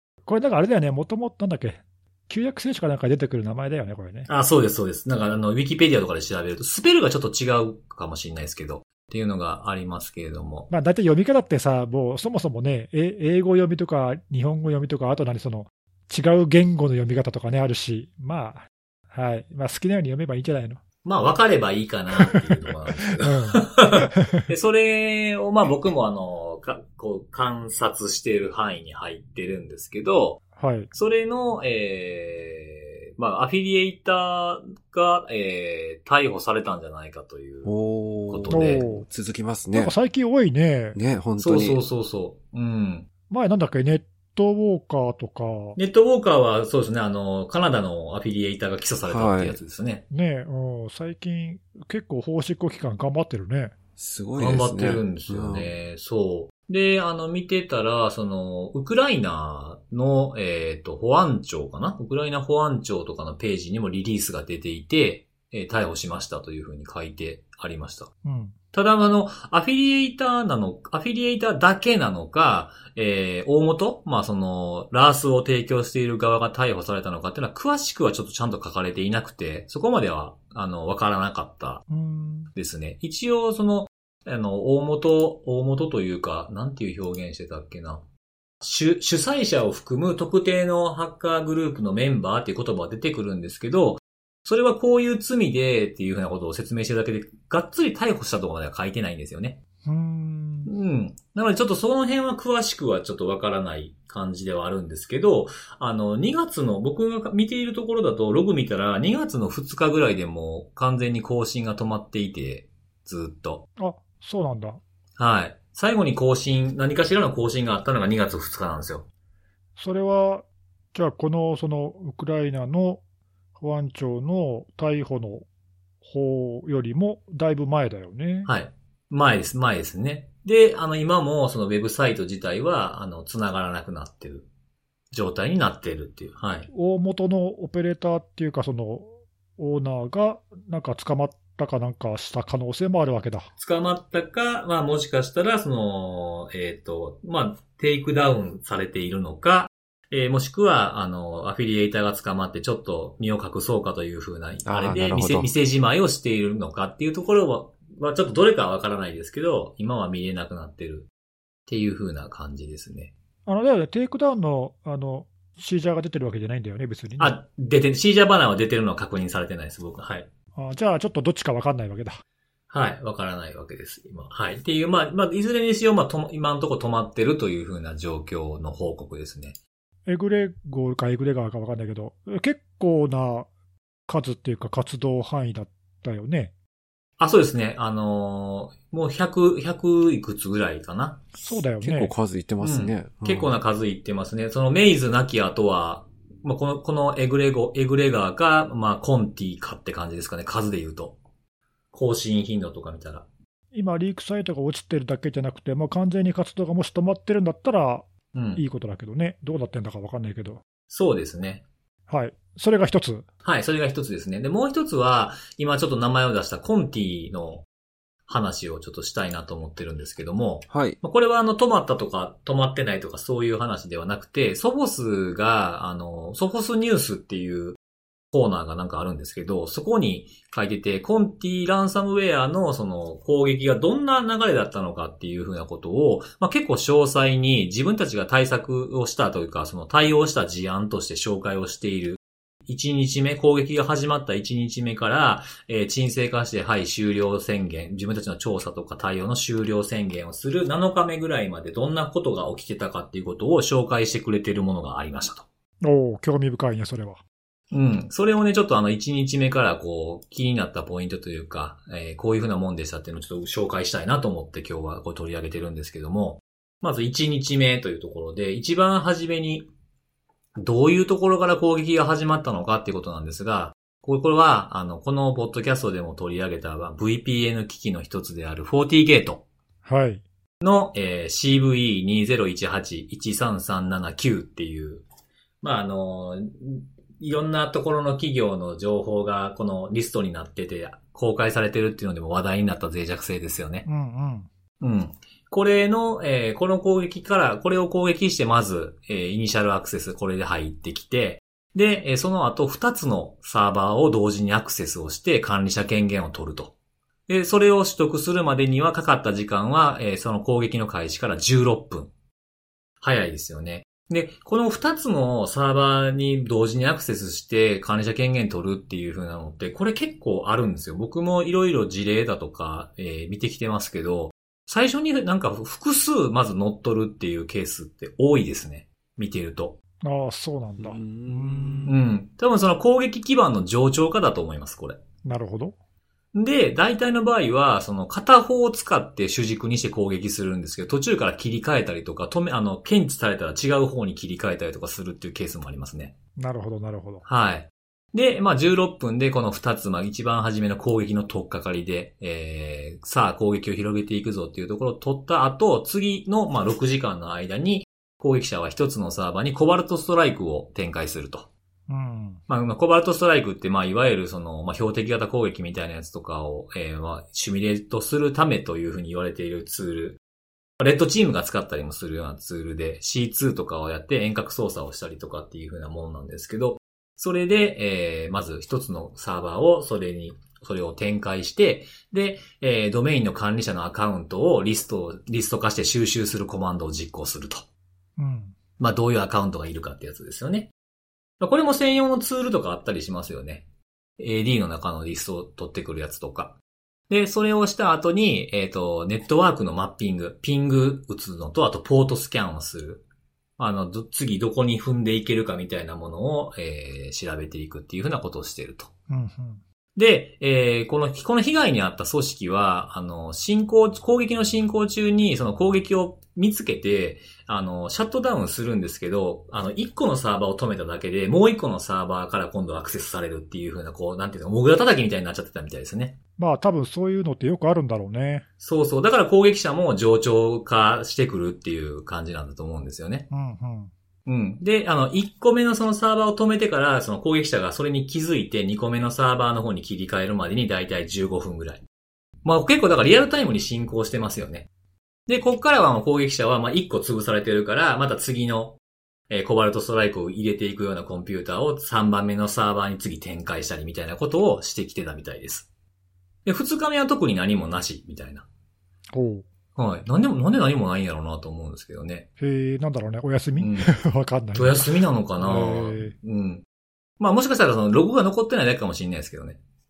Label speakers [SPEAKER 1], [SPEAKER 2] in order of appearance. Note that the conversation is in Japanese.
[SPEAKER 1] これなんかあれだよね、もともとなんだっけ、旧約聖書かなんか出てくる名前だよね、これね。
[SPEAKER 2] あ、そうです、そうです。なんかあの、ウィキペディアとかで調べると、スペルがちょっと違うかもしれないですけど、っていうのがありますけれども。
[SPEAKER 1] まあ大体読み方ってさ、もうそもそもね、え英語読みとか日本語読みとか、あと何その違う言語の読み方とかね、あるし、まあ、はい。まあ好きなように読めばいいんじゃないの？
[SPEAKER 2] まあ、分かればいいかなっていうところなんですけど。
[SPEAKER 1] うん。
[SPEAKER 2] で、それを、まあ僕もあの、かこう観察している範囲に入ってるんですけど、
[SPEAKER 1] はい。
[SPEAKER 2] それの、えー、まあアフィリエイターが、えー、逮捕されたんじゃないかという。
[SPEAKER 3] お
[SPEAKER 2] ことで
[SPEAKER 1] おー
[SPEAKER 3] 続きますね
[SPEAKER 1] なんか。最近多いね。
[SPEAKER 3] ね、本当に。
[SPEAKER 2] そうそうそうそう。うん。
[SPEAKER 1] 前なんだっけ、ネットウォーカーとか、
[SPEAKER 2] ネットウォーカーはそうですね、あの、カナダのアフィリエイターが起訴されたってやつですね。
[SPEAKER 1] ね、うん、最近結構法執行機関頑張ってるね。
[SPEAKER 3] すごいですね。
[SPEAKER 2] 頑張ってるんですよね。そう。で、あの、見てたら、その、ウクライナの、えっ、と、保安庁かな？ウクライナ保安庁とかのページにもリリースが出ていて、えー逮捕しましたというふうに書いてありました。
[SPEAKER 1] うん。
[SPEAKER 2] ただ、あの、アフィリエイターなの、アフィリエイターだけなのか、えー、大元まあ、その、ラースを提供している側が逮捕されたのかっていうのは、詳しくはちょっとちゃんと書かれていなくて、そこまでは、あの、わからなかった
[SPEAKER 1] うん。
[SPEAKER 2] ですね。一応、その、あの、大元、大元というか、なんていう表現してたっけな。主、主催者を含む特定のハッカーグループのメンバーっていう言葉が出てくるんですけど、それはこういう罪でっていうふうなことを説明してるだけで、がっつり逮捕したところまでは書いてないんですよね。
[SPEAKER 1] うん。
[SPEAKER 2] うん。なのでちょっとその辺は詳しくはちょっとわからない感じではあるんですけど、あの、2月の、僕が見ているところだと、ログ見たら2月の2日ぐらいでもう完全に更新が止まっていて、ずっと。
[SPEAKER 1] あ、そうなんだ。
[SPEAKER 2] はい。最後に更新、何かしらの更新があったのが2月2日なんですよ。
[SPEAKER 1] それは、じゃあ、この、その、ウクライナの保安庁の逮捕の方よりも、だいぶ前だよね。
[SPEAKER 2] はい。前です、前ですね。で、あの、今もそのウェブサイト自体は、あの、繋がらなくなってる状態になっているっていう。はい。
[SPEAKER 1] 大元のオペレーターっていうか、その、オーナーが、なんか捕まったかなんかした可能性もあるわけだ。
[SPEAKER 2] 捕まったか、まあもしかしたら、その、えっ、と、まあ、テイクダウンされているのか、えーもしくは、あの、アフィリエイターが捕まってちょっと身を隠そうかというふうな、
[SPEAKER 3] あ
[SPEAKER 2] れで店、店じまいをしているのかっていうところは、はちょっとどれかはわからないですけど、今は見れなくなってるっていうふうな感じですね。
[SPEAKER 1] あの、だよね、テイクダウンの、あの、シージャーが出てるわけじゃないんだよね、別にね。
[SPEAKER 2] あ、出て、シージャーバナーは出てるのは確認されてないです、僕。はい。
[SPEAKER 1] あじゃあ、ちょっとどっちかわかんないわけだ。
[SPEAKER 2] はい。わからないわけです、今。はい。っていう、まあ、まあ、いずれにしよう、まあ、とも今のところ止まってるというふうな状況の報告ですね。
[SPEAKER 1] エグレゴーかエグレガーかわかんないけど、結構な数っていうか活動範囲だったよね。
[SPEAKER 2] あ、そうですね。あのーもう100、100いくつぐらいかな。
[SPEAKER 1] そうだよね。
[SPEAKER 3] 結構数いってますね。うん
[SPEAKER 2] 結構な数いってますね。そのメイズなき後は、まあ、この、このエグレゴ、エグレガーか、まあ、コンティかって感じですかね。数で言うと。更新頻度とか見たら。
[SPEAKER 1] 今、リークサイトが落ちてるだけじゃなくて、もう完全に活動がもし止まってるんだったら
[SPEAKER 2] うん。
[SPEAKER 1] いいことだけどね。どうなってんだかわかんないけど。
[SPEAKER 2] そうですね。
[SPEAKER 1] はい。それが一つ。
[SPEAKER 2] はい、それが一つですね。で、もう一つは、今ちょっと名前を出したコンティの話をちょっとしたいなと思ってるんですけども、
[SPEAKER 3] はい。
[SPEAKER 2] まあこれはあの、止まったとか、止まってないとかそういう話ではなくて、ソフォスが、あの、ソフォスニュースっていうコーナーがなんかあるんですけど、そこに書いてて、コンティランサムウェアのその攻撃がどんな流れだったのかっていうふうなことを、まあ、結構詳細に自分たちが対策をしたというか、その対応した事案として紹介をしている。1日目、攻撃が始まった1日目から、えー沈静化して、はい、終了宣言、自分たちの調査とか対応の終了宣言をする7日目ぐらいまでどんなことが起きてたかっていうことを紹介してくれているものがありましたと。
[SPEAKER 1] おお興味深いね、それは。
[SPEAKER 2] うん。それをね、ちょっとあの、1日目からこう、気になったポイントというか、えーこういうふうなもんでしたっていうのをちょっと紹介したいなと思って今日はこう取り上げてるんですけども、まず1日目というところで、一番初めに、どういうところから攻撃が始まったのかっていうことなんですが、これは、あの、このポッドキャストでも取り上げたまあ VPN 機器の一つである40ゲート
[SPEAKER 1] はい。
[SPEAKER 2] の、えー CVE2018-13379 っていう、まあ、あの、いろんなところの企業の情報がこのリストになってて、公開されてるっていうのでも話題になった脆弱性ですよね。
[SPEAKER 1] うんうん。
[SPEAKER 2] うん。これの、えーこの攻撃から、これを攻撃してまず、えーイニシャルアクセス、これで入ってきて、で、えーその後2つのサーバーを同時にアクセスをして管理者権限を取ると。で、それを取得するまでにはかかった時間は、えーその攻撃の開始から16分。早いですよね。で、この2つのサーバーに同時にアクセスして管理者権限取るっていう風なのって、これ結構あるんですよ。僕もいろいろ事例だとか、えー見てきてますけど、最初になんか複数まず乗っ取るっていうケースって多いですね。見てると。
[SPEAKER 1] ああ、そうなんだ。
[SPEAKER 3] う
[SPEAKER 1] うん
[SPEAKER 2] うん。多分その攻撃基盤の上長化だと思います、これ。
[SPEAKER 1] なるほど。
[SPEAKER 2] で、大体の場合は、その片方を使って主軸にして攻撃するんですけど、途中から切り替えたりとか、止め、あの、検知されたら違う方に切り替えたりとかするっていうケースもありますね。
[SPEAKER 1] なるほど、なるほど。
[SPEAKER 2] はい。で、まあ、16分でこの2つ、まあ、一番初めの攻撃の取っかかりで、えー、さあ攻撃を広げていくぞっていうところを取った後、次の、まあ、6時間の間に、攻撃者は1つのサーバーにコバルトストライクを展開すると。
[SPEAKER 1] うん。
[SPEAKER 2] まあ、まあコバルトストライクって、まあ、いわゆるその、まあ、標的型攻撃みたいなやつとかを、えー、まあ、シミュレートするためというふうに言われているツール。レッドチームが使ったりもするようなツールで C2 とかをやって遠隔操作をしたりとかっていうふうなものなんですけど、それで、えー、まず一つのサーバーをそれに、それを展開して、で、えー、ドメインの管理者のアカウントをリストを、リスト化して収集するコマンドを実行すると。
[SPEAKER 1] うん。
[SPEAKER 2] まあ、どういうアカウントがいるかってやつですよね。まあこれも専用のツールとかあったりしますよね。AD の中のリストを取ってくるやつとか。で、それをした後に、えっ、と、ネットワークのマッピング、ピング打つのと、あとポートスキャンをする。あの、ど次どこに踏んでいけるかみたいなものを、えー調べていくっていうふうなことをしていると。
[SPEAKER 1] うん。うん。
[SPEAKER 2] で、えーこの、この被害に遭った組織は、あの、進行、攻撃の進行中に、その攻撃を見つけて、あの、シャットダウンするんですけど、あの、1個のサーバーを止めただけで、もう1個のサーバーから今度アクセスされるっていう風な、こう、なんていうの、モグラ叩きみたいになっちゃってたみたいですね。
[SPEAKER 1] まあ多分そういうのってよくあるんだろうね。
[SPEAKER 2] そうそう。だから攻撃者も上長化してくるっていう感じなんだと思うんですよね。
[SPEAKER 1] うんうん。
[SPEAKER 2] うん。で、あの、1個目のそのサーバーを止めてから、その攻撃者がそれに気づいて2個目のサーバーの方に切り替えるまでにだいたい15分ぐらい。まあ結構だからリアルタイムに進行してますよね。で、こっからはもう攻撃者はまあ1個潰されてるから、また次の、えーコバルトストライクを入れていくようなコンピューターを3番目のサーバーに次展開したりみたいなことをしてきてたみたいです。で、2日目は特に何もなし、みたいな。
[SPEAKER 1] おう
[SPEAKER 2] はい。なんでも、なんで何もないんやろうなと思うんですけどね。
[SPEAKER 1] へえ、なんだろうね、お休み、
[SPEAKER 2] うん。
[SPEAKER 1] わかんない。
[SPEAKER 2] お休みなのかな？うん。まあもしかしたらそのログが残ってないだけかもしれないですけどね。